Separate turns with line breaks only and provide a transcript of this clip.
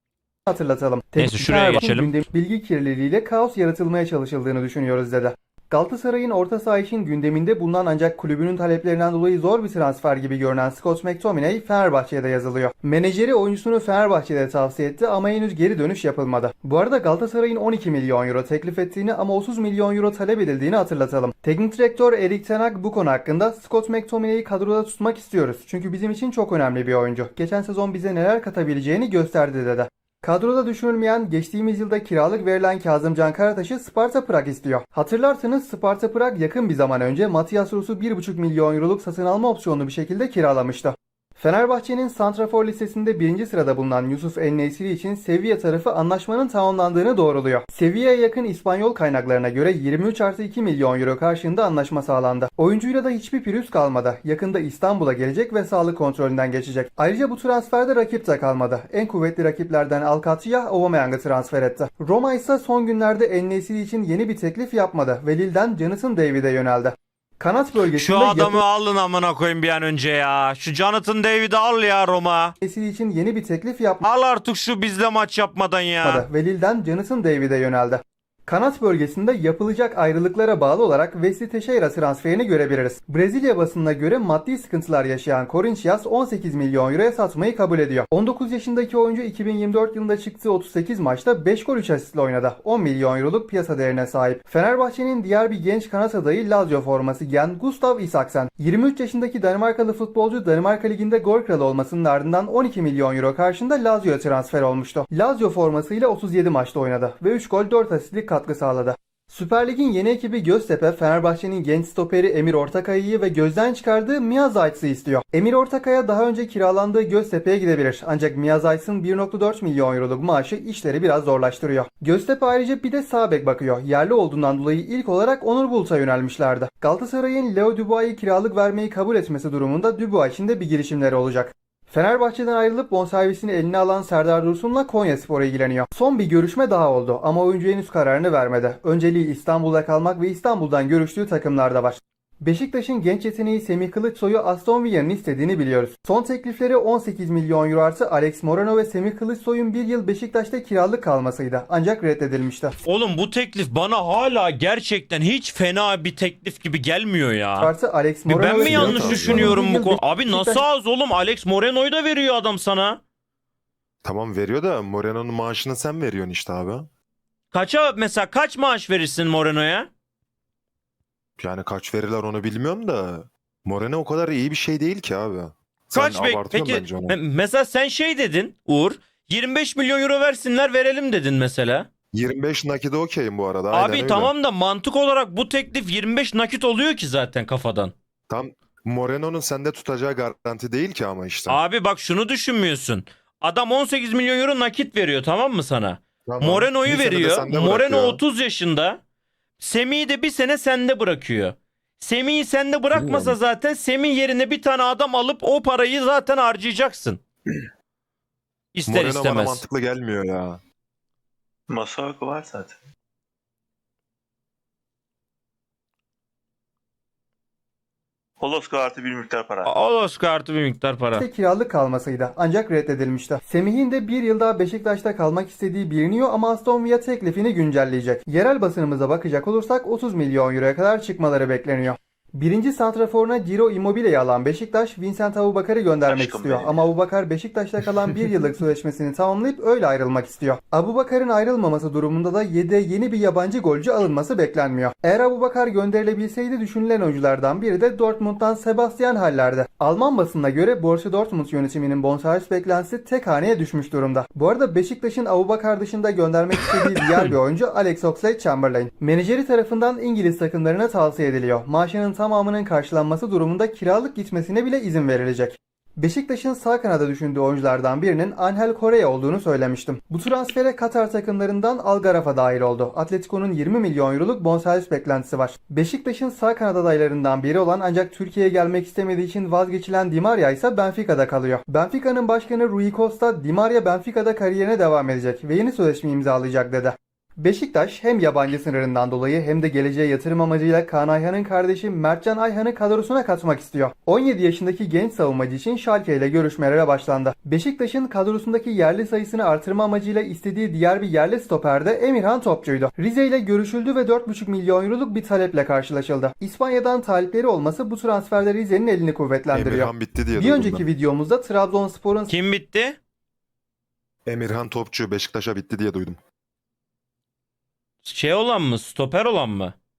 hatırlatalım.
Neyse, şuraya geçelim.
bilgi kirliliğiyle kaos yaratılmaya çalışıldığını düşünüyoruz dedi. Galatasaray'ın orta saha için gündeminde bulunan ancak kulübünün taleplerinden dolayı zor bir transfer gibi görünen Scott McTominay Fenerbahçe'de yazılıyor. Menajeri oyuncusunu Fenerbahçe'de tavsiye etti ama henüz geri dönüş yapılmadı. Bu arada Galatasaray'ın 12 milyon euro teklif ettiğini ama 30 milyon euro talep edildiğini hatırlatalım. Teknik direktör Erik Ten Hag bu konu hakkında Scott McTominay'i kadroda tutmak istiyoruz. Çünkü bizim için çok önemli bir oyuncu. Geçen sezon bize neler katabileceğini gösterdi dedi. Kadroda düşünülmeyen geçtiğimiz yılda kiralık verilen Kazımcan Karataş'ı Sparta Prag istiyor. Hatırlarsanız Sparta Prag yakın bir zaman önce Matias Rus'u 1,5 milyon euroluk satın alma opsiyonlu bir şekilde kiralamıştı. Fenerbahçe'nin santrafor listesinde birinci sırada bulunan Yusuf El-Nesiri için Sevilla tarafı anlaşmanın tamamlandığını doğruluyor. Sevilla'ya yakın İspanyol kaynaklarına göre 23 artı 2 milyon euro karşılığında anlaşma sağlandı. Oyuncuyla da hiçbir pürüz kalmadı. Yakında İstanbul'a gelecek ve sağlık kontrolünden geçecek. Ayrıca bu transferde rakip de kalmadı. En kuvvetli rakiplerden Alcatia Aubameyang'ı transfer etti. Roma ise son günlerde El-Nesiri için yeni bir teklif yapmadı ve Lille'den Jonathan David'e yöneldi. Kanat bölgesinde
Şu adamı alın amına koyayım bir an önce ya. Şu Jonathan David'i al ya Roma.
El-Nesiri için yeni bir teklif yapmadı.
Al artık şu bizle maç yapmadan ya.
yapmadı ve Lille'den Jonathan David'e yöneldi. Kanat bölgesinde yapılacak ayrılıklara bağlı olarak Wesley Teixeira transferini görebiliriz. Brezilya basınına göre maddi sıkıntılar yaşayan Corinthians 18 milyon euroya satmayı kabul ediyor. 19 yaşındaki oyuncu 2024 yılında çıktığı 38 maçta 5 gol 3 asistle oynadı. 10 milyon euroluk piyasa değerine sahip. Fenerbahçe'nin diğer bir genç kanat adayı Lazio forması giyen Gustav Isaksen. 23 yaşındaki Danimarkalı futbolcu Danimarka Ligi'nde gol kralı olmasının ardından 12 milyon euro karşında Lazio'ya transfer olmuştu. Lazio formasıyla 37 maçta oynadı ve 3 gol 4 asistlik katkı sağladı. Süper Lig'in yeni ekibi Göztepe, Fenerbahçe'nin genç stoperi Emir Ortakaya'yı ve gözden çıkardığı Mia Zayt'sı istiyor. Emir Ortakaya daha önce kiralandığı Göztepe'ye gidebilir. Ancak Mia Zayt'sın 1.4 milyon euroluk maaşı işleri biraz zorlaştırıyor. Göztepe ayrıca bir de sağ bek bakıyor. Yerli olduğundan dolayı ilk olarak Onur Bulut'a yönelmişlerdi. Galatasaray'ın Leo Dubois'ı kiralık vermeyi kabul etmesi durumunda Dubois için de bir girişimleri olacak. Fenerbahçe'den ayrılıp bonservisini eline alan Serdar Dursun'la Konyaspor ilgileniyor. Son bir görüşme daha oldu ama oyuncu henüz kararını vermedi. Önceliği İstanbul'da kalmak ve İstanbul'dan görüştüğü takımlarda var. Beşiktaş'ın genç yeteneği Semih Kılıçsoy'u Aston Villa'nın istediğini biliyoruz. Son teklifleri 18 milyon euro artı Alex Moreno ve Semih Kılıçsoy'un bir yıl Beşiktaş'ta kiralık kalmasıydı. Ancak reddedilmişti.
Oğlum bu teklif bana hala gerçekten hiç fena bir teklif gibi gelmiyor ya.
Artı Alex
Bir
Moreno
ben
ve
mi yanlış düşünüyorum bu konu? Abi nasıl az oğlum? Alex Moreno'yu da veriyor adam sana.
Tamam veriyor da Moreno'nun maaşını sen veriyorsun işte abi.
Kaça mesela kaç maaş verirsin Moreno'ya?
Yani kaç verirler onu bilmiyorum da Moreno o kadar iyi bir şey değil ki abi. Sen
Kaç be?
abartıyorsun
Peki
bence onu.
me- mesela sen şey dedin Uğur. 25 milyon euro versinler verelim dedin mesela.
25 nakide okeyim bu arada. aynen
Abi
öyle.
tamam da mantık olarak bu teklif 25 nakit oluyor ki zaten kafadan.
Tam Moreno'nun sende tutacağı garanti değil ki ama işte.
Abi bak şunu düşünmüyorsun. Adam 18 milyon euro nakit veriyor tamam mı sana?
Tamam.
Moreno'yu
Bir sene de
veriyor.
sende
Moreno
bırakıyor.
30 yaşında. Semih'i de bir sene sende bırakıyor. Semih'i sende bırakmasa zaten Semih yerine bir tane adam alıp o parayı zaten harcayacaksın. İster
Moreno bana
istemez.
mantıklı gelmiyor ya.
Masuaku var zaten. Holosko artı bir miktar para.
Olos kartı bir miktar para.
Beşiktaş'ta kiralık kalmasıydı ancak reddedilmişti. Semih'in de bir yıl daha Beşiktaş'ta kalmak istediği biliniyor ama Aston Villa teklifini güncelleyecek. Yerel basınımıza bakacak olursak 30 milyon euroya kadar çıkmaları bekleniyor. Birinci santraforuna Ciro Immobile'yi alan Beşiktaş, Vincent Abubakar'ı göndermek
Aşkım
istiyor.
benim.
Ama Abubakar Beşiktaş'ta kalan bir yıllık sözleşmesini tamamlayıp öyle ayrılmak istiyor. Abubakar'ın ayrılmaması durumunda da yedeğe yeni bir yabancı golcü alınması beklenmiyor. Eğer Abubakar gönderilebilseydi düşünülen oyunculardan biri de Dortmund'dan Sebastian Haller'di. Alman basınına göre Borussia Dortmund yönetiminin bonservis beklentisi tek haneye düşmüş durumda. Bu arada Beşiktaş'ın Abubakar dışında göndermek istediği diğer bir oyuncu Alex Oxlade-Chamberlain. Menajeri tarafından İngiliz takımlarına tavsiye ediliyor. Maaşının tamamının karşılanması durumunda kiralık gitmesine bile izin verilecek. Beşiktaş'ın sağ kanada düşündüğü oyunculardan birinin Angel Correa olduğunu söylemiştim. Bu transfere Katar takımlarından Algaraf'a dahil oldu. Atletico'nun 20 milyon euroluk bonservis beklentisi var. Beşiktaş'ın sağ kanat adaylarından biri olan ancak Türkiye'ye gelmek istemediği için vazgeçilen Di Maria ise Benfica'da kalıyor. Benfica'nın başkanı Rui Costa, Di Maria Benfica'da kariyerine devam edecek ve yeni sözleşme imzalayacak dedi. Beşiktaş hem yabancı sınırından dolayı hem de geleceğe yatırım amacıyla Kaan Ayhan'ın kardeşi Mertcan Ayhan'ı kadrosuna katmak istiyor. 17 yaşındaki genç savunmacı için Schalke ile görüşmelere başlandı. Beşiktaş'ın kadrosundaki yerli sayısını artırma amacıyla istediği diğer bir yerli stoper de Emirhan Topçu'ydu. Rize ile görüşüldü ve 4,5 milyon euroluk bir taleple karşılaşıldı. İspanya'dan talipleri olması bu transferde Rize'nin elini kuvvetlendiriyor.
Emirhan bitti diye
Bir önceki
ben.
videomuzda Trabzonspor'un
Kim bitti?
Emirhan Topçu Beşiktaş'a bitti diye duydum.
Şey olan mı? Stoper olan mı?